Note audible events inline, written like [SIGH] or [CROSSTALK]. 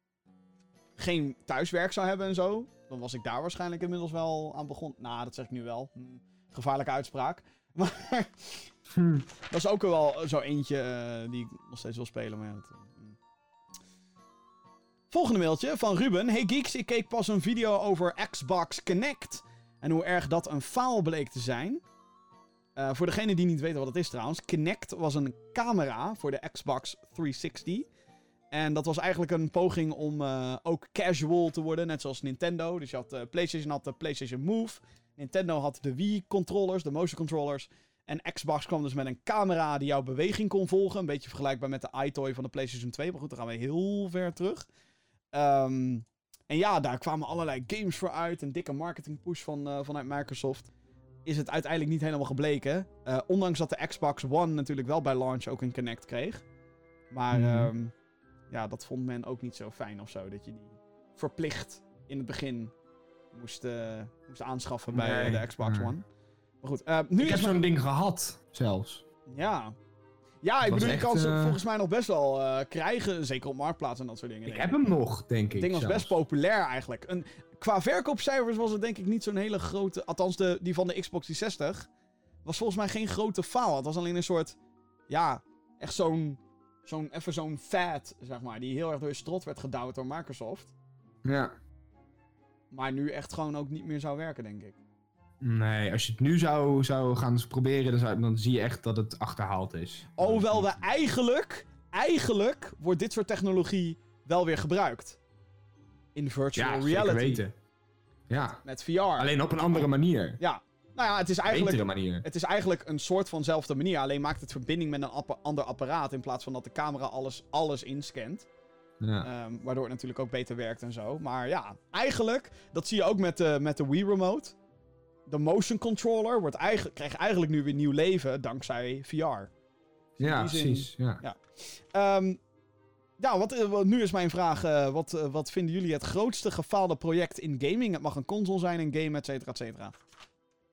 geen thuiswerk zou hebben en zo. Dan was ik daar waarschijnlijk inmiddels wel aan begonnen. Nou, dat zeg ik nu wel. Hm, gevaarlijke uitspraak. [LAUGHS] Maar Hm. dat is ook wel zo eentje eh, die ik nog steeds wil spelen. Maar ja, dat, eh, hm. Volgende mailtje van Ruben. Hey geeks, ik keek pas een video over Xbox Connect. En hoe erg dat een faal bleek te zijn. Eh, voor degene die niet weten wat het is trouwens. Kinect was een camera voor de Xbox 360. En dat was eigenlijk een poging om eh, ook casual te worden. Net zoals Nintendo. Dus je had, eh, PlayStation had de PlayStation Move. Nintendo had de Wii controllers, de motion controllers. En Xbox kwam dus met een camera die jouw beweging kon volgen. Een beetje vergelijkbaar met de iToy van de PlayStation 2. Maar goed, dan gaan we heel ver terug. Ehm, en ja, daar kwamen allerlei games voor uit. Een dikke marketing push van, vanuit Microsoft. Is het uiteindelijk niet helemaal gebleken. Eh, ondanks dat de Xbox One natuurlijk wel bij launch ook een Connect kreeg. Maar Mhm. ehm, ja, dat vond men ook niet zo fijn of zo. Dat je die verplicht in het begin moest, eh, moest aanschaffen bij de Xbox nee. One. Maar goed, eh, nu Ik heb zo'n ding gehad, zelfs. ja. Ja, ik bedoel, je kan ze volgens mij nog best wel krijgen. Zeker op Marktplaats en dat soort dingen. Ik heb hem nog, denk ik. Het ding was zelfs. best populair eigenlijk. Een, qua verkoopcijfers was het denk ik niet zo'n hele grote... Althans, de, die van de Xbox 360 was volgens mij geen grote faal. Het was alleen een soort... Ja, echt zo'n... zo'n even zo'n fad, zeg maar. Die heel erg door je strot werd gedouwd door Microsoft. Ja. Maar nu echt gewoon ook niet meer zou werken, denk ik. Nee, als je het nu zou, zou gaan proberen, dan, zou, dan zie je echt dat het achterhaald is. Hoewel we eigenlijk... Eigenlijk wordt dit soort technologie wel weer gebruikt. In virtual ja, reality. weten. Ja, Met VR. alleen op een andere manier. Ja. Nou ja, het is eigenlijk... Betere manier. Het is eigenlijk een soort vanzelfde manier. Alleen maakt het verbinding met een ander apparaat. In plaats van dat de camera alles, alles inscant. Ja. Ehm, waardoor het natuurlijk ook beter werkt en zo. Maar ja, eigenlijk, dat zie je ook met de, met de Wii Remote. De motion controller wordt eigenlijk, krijgt eigenlijk nu weer nieuw leven dankzij VR. ja, die zin- precies. Ja. ja. Ehm, ja, wat, eh, wat- nu is mijn vraag. eh, wat, eh, wat vinden jullie het grootste gefaalde project in gaming? Het mag een console zijn, een game, et cetera, et cetera.